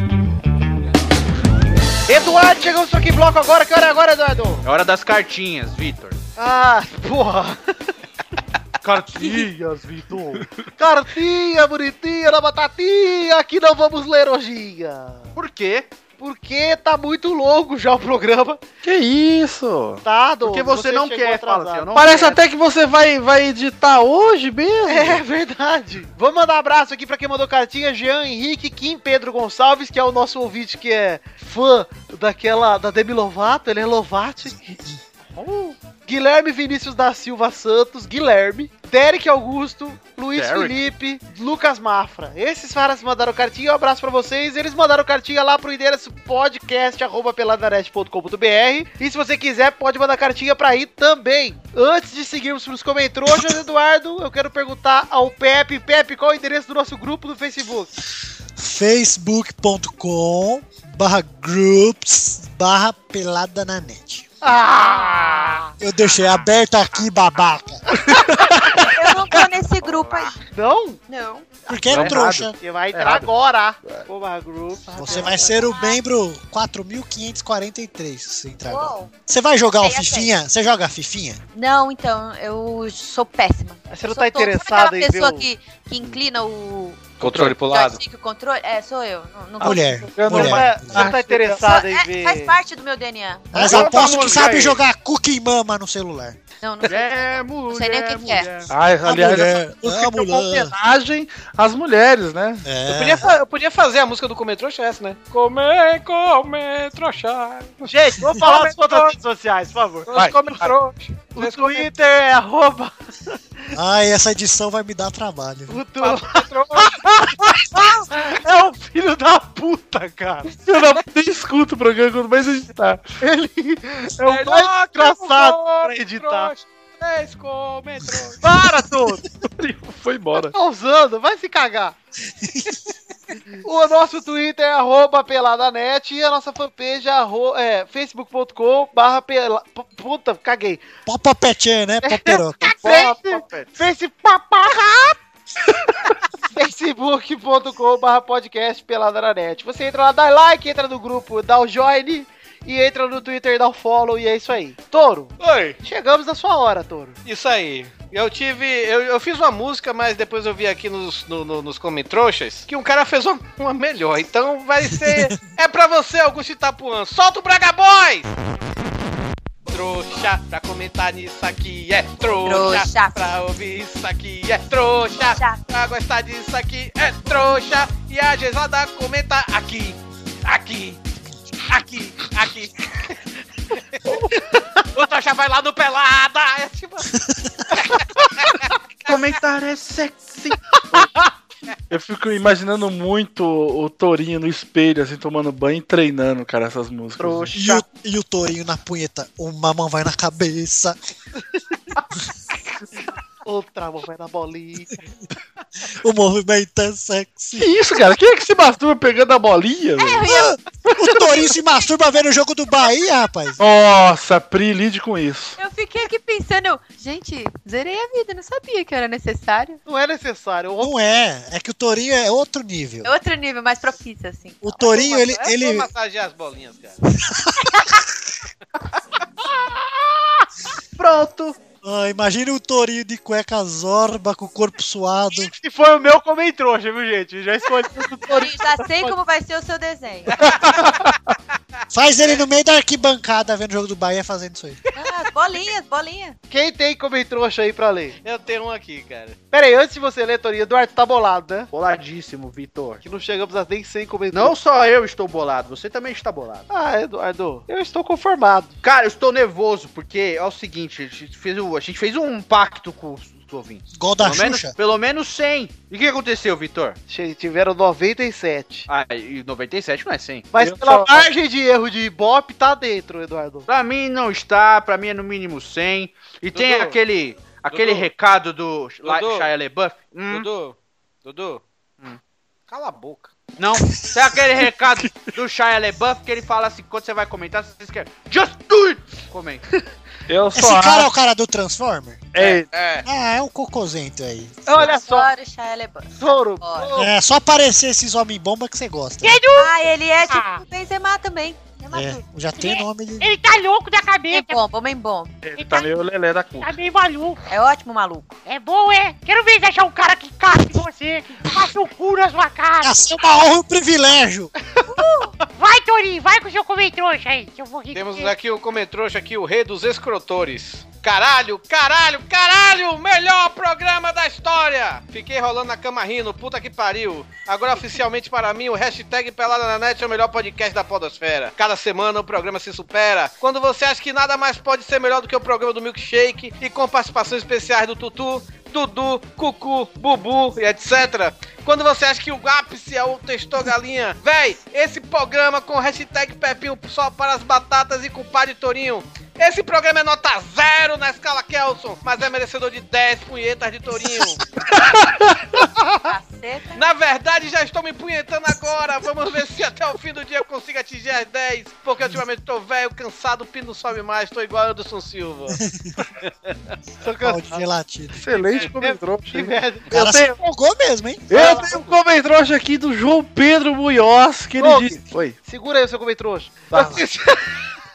Eduardo, chegamos aqui em bloco agora. Que hora é agora, Eduardo? É hora das cartinhas, Vitor. Ah, porra. Cartinhas, Vitor. Cartinha bonitinha da batatinha que não vamos ler hojinha. Por quê? Porque tá muito longo já o programa. Que isso? Tá, Dom? Porque você, não chegou quer. Fala assim, atrasado. eu não Parece quero. até que você vai, vai editar hoje mesmo. É verdade. Vamos mandar um abraço aqui pra quem mandou cartinha, Jean Henrique, Kim Pedro Gonçalves, que é o nosso ouvinte que é fã daquela da Demi Lovato, ele é Lovati. Uh. Guilherme Vinícius da Silva Santos, Guilherme, Derek Augusto, Luiz Derek. Felipe, Lucas Mafra. Esses caras mandaram cartinha, um abraço pra vocês. Eles mandaram cartinha lá pro endereço podcast@peladanete.com.br. E se você quiser, pode mandar cartinha pra aí também. Antes de seguirmos pros comentários, é Eduardo, eu quero perguntar ao Pepe, Pepe, qual é o endereço do nosso grupo do Facebook? facebook.com barra groups barra pelada na net. Ah! Eu deixei aberto aqui, babaca. Eu não tô nesse grupo aí. Não? Não. Porque é Não, trouxa. Você vai entrar Errado. agora. Oba, grupo. Você vai ser o membro 4543 se você entrar agora. Uou. Você vai jogar o Sei, eu Fifinha? Você joga a Fifinha? Não, então, eu sou péssima. Você não Sou tá todo- sabe interessado aquela em ver pessoa o... que, que inclina o Controle pro lado. joystick, o controle? É, sou eu. Não, não Mulher. consigo. Você não Mulher. tá- você não tá Só- interessado em é, ver... faz parte do meu DNA. Mas Joga aposto pra que sabe mulher. jogar cookie mama no celular. Não, não sei. É, Não sei nem mulher, o que que é. mulher. Ai, A aliás, mulher, essa música a que é uma mulher. homenagem às mulheres, né? Eu, É. podia fa- eu podia fazer a música do Comer Trouxa essa, né? Comer, comer, trouxa. Gente, vamos falar das suas redes sociais, por favor. Vai, O Twitter é arroba Ai, essa edição vai me dar trabalho. É um filho da puta, cara. Eu não nem escuto o programa quando mais editar. Ele é um o mais engraçado pra editar. Para, todo! Foi embora. Pausando, vai se cagar. o nosso Twitter é arroba peladanet e a nossa fanpage é, arro- é facebook.com barra pela... p- Puta, caguei. Popopetê, né? Poperoca. Face, face paparra. facebook.com barra podcast peladanet. Você entra lá, dá like, entra no grupo, dá o join e entra no Twitter, dá o follow e é isso aí. Touro, Oi, chegamos na sua hora, Touro. isso aí. Eu tive. Eu, eu fiz uma música, mas depois eu vi aqui nos, no, no- nos comentroxas que um cara fez uma, uma melhor. Então vai ser. é pra você, Augusto Itapuã. Solta o Braga Boys! Trouxa, pra comentar nisso aqui é trouxa. Trouxa. Pra ouvir isso aqui é trouxa. Trouxa. Pra gostar disso aqui é trouxa. E a Gesada comenta aqui, aqui, aqui, aqui. o trouxa vai lá no Pelada. É tipo... Comentário é sexy. Eu fico imaginando muito o Torinho no espelho, assim, tomando banho e treinando, cara, essas músicas. né? E o, e o tourinho na punheta. Uma mão vai na cabeça. Outra mão vai na bolinha. O movimento é sexy. Ah, Que isso, cara? Quem é que se masturba pegando a bolinha, velho? O tourinho se masturba vendo o jogo do Bahia, rapaz. Nossa, Pri, lide com isso. Eu fiquei aqui pensando, eu, gente, zerei a vida, não sabia que era necessário. Não é necessário. O Não é. É que o tourinho é outro nível. É outro nível, mais propício, assim. O tourinho, ele. É ele... só massagear as bolinhas, cara. Pronto. Ah, imagine o tourinho de cueca zorba com o corpo suado. Se foi o meu, comem trouxa, viu, gente? Já escolhi o Torinho. Torinho, já sei como vai ser o seu desenho. Faz ele no meio da arquibancada vendo o jogo do Bahia fazendo isso aí. Ah, bolinhas, bolinhas. Quem tem comem trouxa aí pra ler? Eu tenho um aqui, cara. Pera aí, antes de você ler, Torinho, Eduardo tá bolado, né? Boladíssimo, Vitor. Que não chegamos a nem 100 comem Não só eu estou bolado, você também está bolado. Ah, Eduardo, eu estou conformado. Cara, eu estou nervoso, porque é o seguinte, a gente fez, o- a gente fez um pacto com os os ouvintes. Gol da pelo, menos, Xuxa. pelo menos 100. E o que aconteceu, Vitor? Che- Tiveram 97. Ah, e 97 não é 100. Mas Eu pela só- margem de erro de Ibope, tá dentro, Eduardo. Pra mim não está, pra mim é no mínimo 100. E tem Dudu. aquele aquele Dudu. recado do La- Dudu. Shia LaBeouf. Hum, Dudu, Dudu, cala a boca. não, tem aquele recado do Shia LaBeouf que ele fala assim, quando você vai comentar, você escreve, just do it! Comenta. Eu Esse cara é o cara do Transformer? É, É, Ah, é um cocôzento aí. Olha só, Bora, Shia LaBeouf. Toro. Bora. É só aparecer esses homem bomba que você gosta. Ah, ele é tipo Ah. o Benzema também. Benzema É, tudo. já tem nome de. Ele tá louco da Homem cabeça, bom, homem bom. ele tá meio lelé da conta. tá meio maluco. É ótimo, maluco. É bom, é? Quero ver você achar um cara que caça em você, que passa o cu na sua cara. Nasceu uma honra e um privilégio. Vai, Torinho, vai com o seu comentrouxa aí, que é? eu vou rir. temos aqui. aqui o comentrouxa aqui, o rei dos escrotores. Caralho, caralho, caralho, melhor programa da história. Fiquei rolando na cama rindo, puta que pariu. Agora oficialmente para mim, o hashtag Pelada na Net é o melhor podcast da podosfera. Cada semana o programa se supera. Quando você acha que nada mais pode ser melhor do que o programa do Milkshake e com participações especiais do Tutu, Dudu, Cucu, Bubu e etc. Quando você acha que o ápice é o Testou Galinha. Véi, esse programa com hashtag Pepinho só para as batatas e compadre Torinho. Esse programa é nota zero na escala Kelson, mas é merecedor de 10 punhetas de Torinho. Caceta. Na verdade, já estou me punhetando agora. Vamos ver se até o fim do dia eu consigo atingir é as 10. Porque ultimamente tô velho, cansado, o pino não sobe mais. Tô igual Anderson Silva. Pau de gelatina. Excelente comentário. É, Que merda. O cara se empolgou mesmo, hein? Eu tenho um comentário aqui do João Pedro Munhoz, que ele Ô, disse... Oi. Segura aí o seu comem trouxa. Tá.